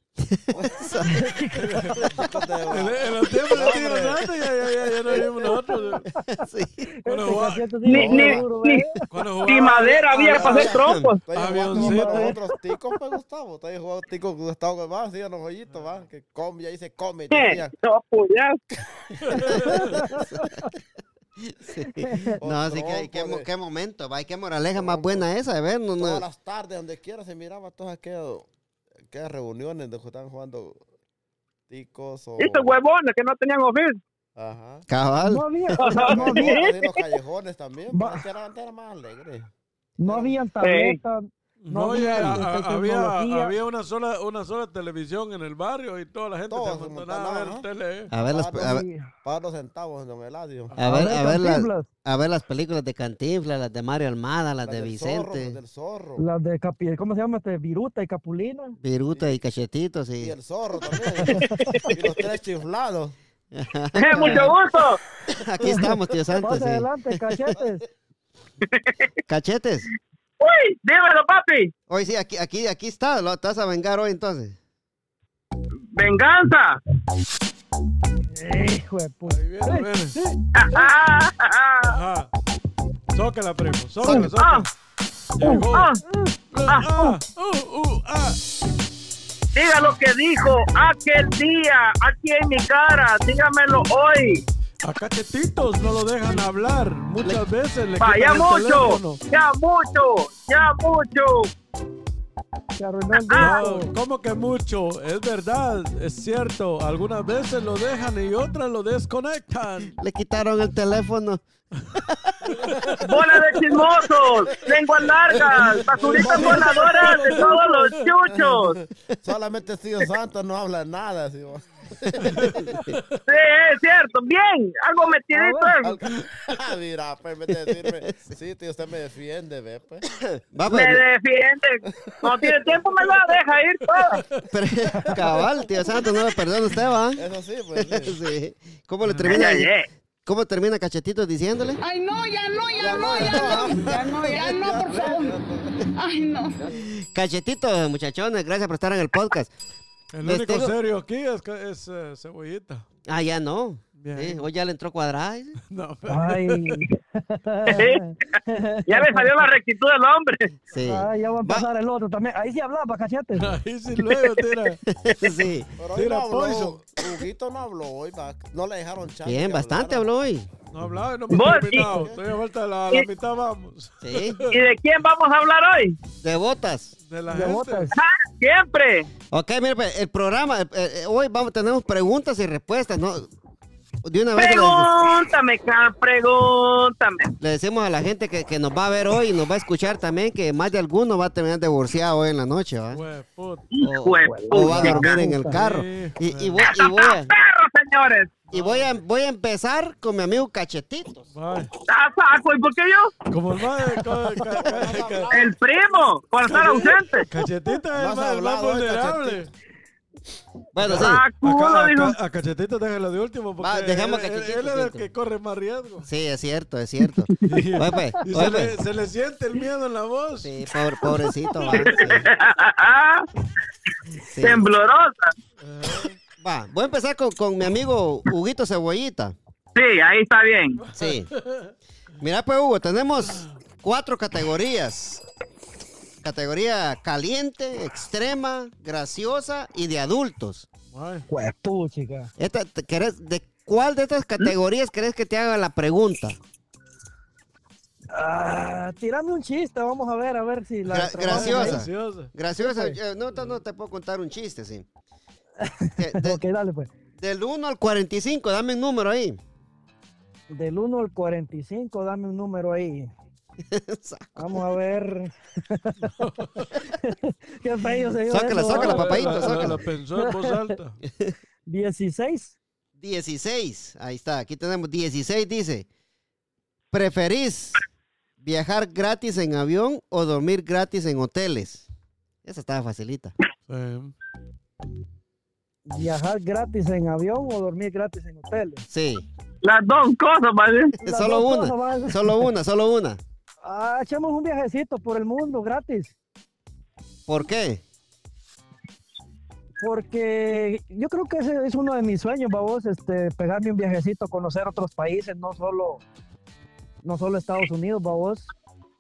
Chicos de- En, en los tiempos de tío Santos, ya, ya, ya, ya no vimos nosotros. Sí. Bueno, Este va. cachete, Ni- digo, ni- seguro, eh. ni- ¿verdad? Cuando Ni jugaba- madera había para hacer trompos. ¿Tú has jugado con Avioncito. los otros ticos, pues, Gustavo? ¿Tú has jugado ticos con Gustavo? Va, sí, a los hoyitos, va. Que come, ya dice come. y te decían, No, pues ya. Sí. No, sí, que, qué, mo- Trompo de- qué momento, va, y qué moraleja más buena esa, a ver, no, Todas no. las tardes, donde quiera, se miraba todas aquellas, aquellas reuniones donde estaban jugando ticos o... Este Estos huevones que no tenían oficio. Ajá. Cabal. No había, No, no había, así los callejones también, pues, Va. porque era, antes era más alegre. no habían tabletas. No, No ya, había a- esta había, tecnología. había una sola una sola televisión en el barrio y toda la gente Todos se se amontonaba a ver amontonaban, tele. ¿eh? A ver, las, Claro, a ver, y- Pagar los centavos, don Eladio. Ah, a ver, a ver las, Cantinflas, a ver las películas de Cantinflas, las de Mario Almada, las Las de del zorro, las Vicente, del zorro. las de Capi- ¿cómo se llama este? Viruta y Capulina. Viruta y Cachetitos Y y... el zorro también. y los tres chiflados. Eh, Mucho gusto. Aquí estamos, tío Santos. Más sí. adelante, cachetes. Cachetes. Uy, dímelo, papi. Hoy sí, aquí, aquí, aquí está. Lo te vas a vengar hoy entonces. Venganza. Hijo de puta. Ahí viene, viene. Ajá. Zócala, primo. Zócala, Ah, zócala. Llegó. ah, Ah, uh, uh, ah. diga lo que dijo aquel día, aquí en mi cara. Dígamelo hoy. A cachetitos no lo dejan hablar. Muchas veces le Vaya quitan el mucho. teléfono. Ya mucho. Ya mucho. Se arruinó el No, disco. ¿cómo que mucho? Es verdad, es cierto. Algunas veces lo dejan y otras lo desconectan. Le quitaron el teléfono. Bola de chismosos, lenguas largas, basuritas voladoras de todos los chuchos. Solamente Tío Santos no habla nada. así, bo. Sí, es cierto. Bien, algo metidito. Al- Ah, Mira, pues en vez de decirme, sí, tío, usted me defiende, ve, pues. Va, Me pues, defiende. No tiene tiempo, me la deja ir toda. pero- cabal, tío Santos, no me perdona usted, ¿va? Eso sí, pues. sí. Sí. ¿Cómo le Ay, termina? ay, ay. ¿Cómo termina Cachetitos diciéndole? Ay, no, ya no, ya no, ya no. Ya no, ya no, por favor. Ay, no. Cachetitos, muchachones, gracias por estar en el podcast. El Les único tengo- serio aquí es, es eh, cebollita. Ah, ya no. Bien. Sí, hoy ya le entró cuadrada. dice. No, pero- Ay. Ah. Ya le salió la rectitud del hombre. Sí. Ay, Ah, ya va Va- a empezar el otro también. Ahí sí hablaba, cachete. Ahí sí luego tira. sí. Pero hoy Tira no habló. poison. Huguito no habló hoy, va. No le dejaron chance. Bien, que bastante hablara. habló hoy. No hablaba y no me Vos, he terminado. Estoy a vuelta a la, a la mitad, vamos. Sí. ¿Y de quién vamos a hablar hoy? De botas. De la De gente. botas. ¡Ah, siempre! Ok, mira, pues, el programa, eh, eh, hoy vamos, tenemos preguntas y respuestas, ¿no? De una vez le, Pregúntame, Carl, pregúntame. le decimos a la gente que, que nos va a ver hoy y nos va a escuchar también que más de alguno va a terminar divorciado hoy en la noche, ¿va? Hue Pues, puta. Oh, O, Hue- o va a puta. dormir en el carro. Sí, Y, joder. y voy, y voy a, ¡Perro, señores! y voy a- voy a empezar con mi amigo Cachetitos. Vaya. ¡Ah, saco! ¿Y por qué yo? Como el madre. ca- ca- ca- ca- El primo, por estar ausente. Cachetita es Más el más, el más hablado, eh, vulnerable. Bueno, sí. ¡Ah, culo! A, Digo, ca- a Cachetita déjalo de último porque Va, dejemos que él, él- Cachetita él es el entre. que corre más riesgo. Sí, es cierto, es cierto. Y, Oye, pues, y oye, se, le, pues. se le siente el miedo en la voz. Sí, pobre- pobrecito, va. sí, sí. Ah, temblorosa. Va, voy a empezar con, con mi amigo Huguito Cebollita. Sí, ahí está bien. Sí. Mira, pues, Hugo, tenemos cuatro categorías. Categoría caliente, extrema, graciosa y de adultos. Vaya. Pues tú, chica. Esta, te- querés- ¿De cuál de estas categorías crees que te haga la pregunta? Ah, tirame un chiste, vamos a ver, a ver si la. Gra- trabamos ahí. graciosa. Graciosa. Graciosa, Sí. eh, no, no, no te puedo contar un chiste, sí. De- de- Ok, dale, pues. del 1 al 45, dame un número ahí. Del 1 al 45, dame un número ahí. Vamos a ver. Qué feo se dio Sácala, eso, sácala, ¿no? papá. papaíto, la, la- sácala. la pensó en voz alta. 16. 16, ahí está, aquí tenemos 16, dice, ¿preferís viajar gratis en avión o dormir gratis en hoteles? Esa estaba facilita. Sí. Viajar gratis en avión o dormir gratis en hoteles. Sí, Las dos cosas, ¿vale? Las solo dos una, cosas, ¿vale? solo una, solo una. Ah, echamos un viajecito por el mundo gratis. ¿Por qué? Porque yo creo que ese es uno de mis sueños, babos, este, pegarme un viajecito, conocer otros países, no solo, no solo Estados Unidos, babos.